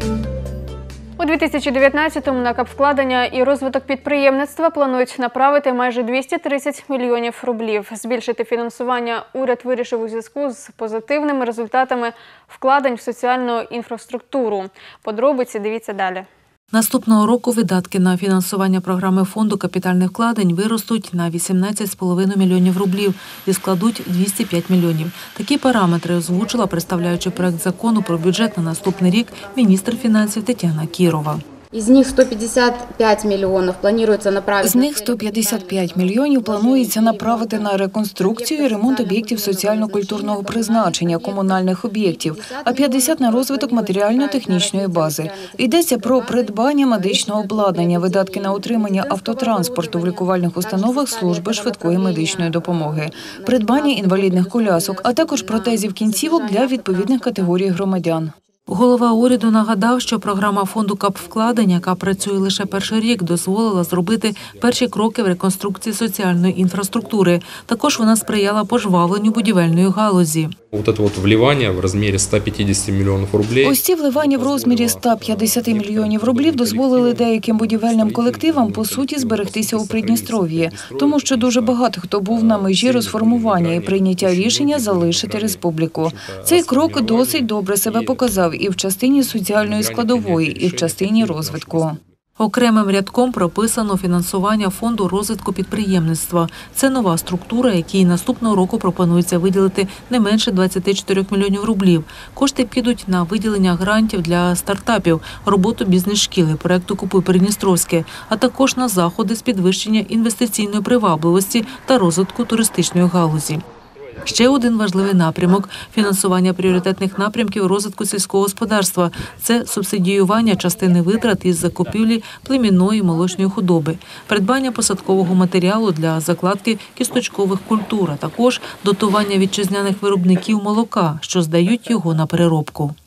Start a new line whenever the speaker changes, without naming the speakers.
У 2019-му на капвкладення і розвиток підприємництва планують направити майже 230 мільйонів рублів. Збільшити фінансування уряд вирішив у зв'язку з позитивними результатами вкладень в соціальну інфраструктуру. Подробиці дивіться далі.
Наступного року видатки на фінансування програми фонду капітальних вкладень виростуть на 18,5 мільйонів рублів і складуть 205 мільйонів. Такі параметри озвучила, представляючи проект закону про бюджет на наступний рік, міністр фінансів Тетяна Кірова.
Из них 155 миллионов планируется направить.
З них 155 мільйонів планується направити на реконструкцію і ремонт об'єктів соціально-культурного призначення комунальних об'єктів, а 50 – на розвиток матеріально-технічної бази. Йдеться про придбання медичного обладнання, видатки на утримання автотранспорту в лікувальних установах служби швидкої медичної допомоги, придбання інвалідних колясок, а також протезів кінцівок для відповідних категорій громадян.
Голова уряду нагадав, що програма фонду капвкладень, яка працює лише перший рік, дозволила зробити перші кроки в реконструкції соціальної інфраструктури. Також вона сприяла пожвавленню будівельної галузі.
Вот это вот вливание в размере 150 миллионов рублей.
Ось ці вливання в розмірі 150 мільйонів рублів дозволили деяким будівельним колективам по суті зберегтися у Придністров'ї, тому що дуже багато хто був на межі розформування і прийняття рішення залишити республіку. Цей крок досить добре себе показав і в частині соціальної складової, і в частині розвитку.
Окремим рядком прописано фінансування фонду розвитку підприємництва. Це нова структура, якій наступного року пропонується виділити не менше 24 мільйонів рублів. Кошти підуть на виділення грантів для стартапів, роботу бізнес-шкіли, проекту Купуй Придністровське, а також на заходи з підвищення інвестиційної привабливості та розвитку туристичної галузі. Ще один важливий напрямок фінансування пріоритетних напрямків розвитку сільського господарства це субсидіювання частини витрат із закупівлі племінної молочної худоби, придбання посадкового матеріалу для закладки кісточкових культур, а також дотування вітчизняних виробників молока, що здають його на переробку.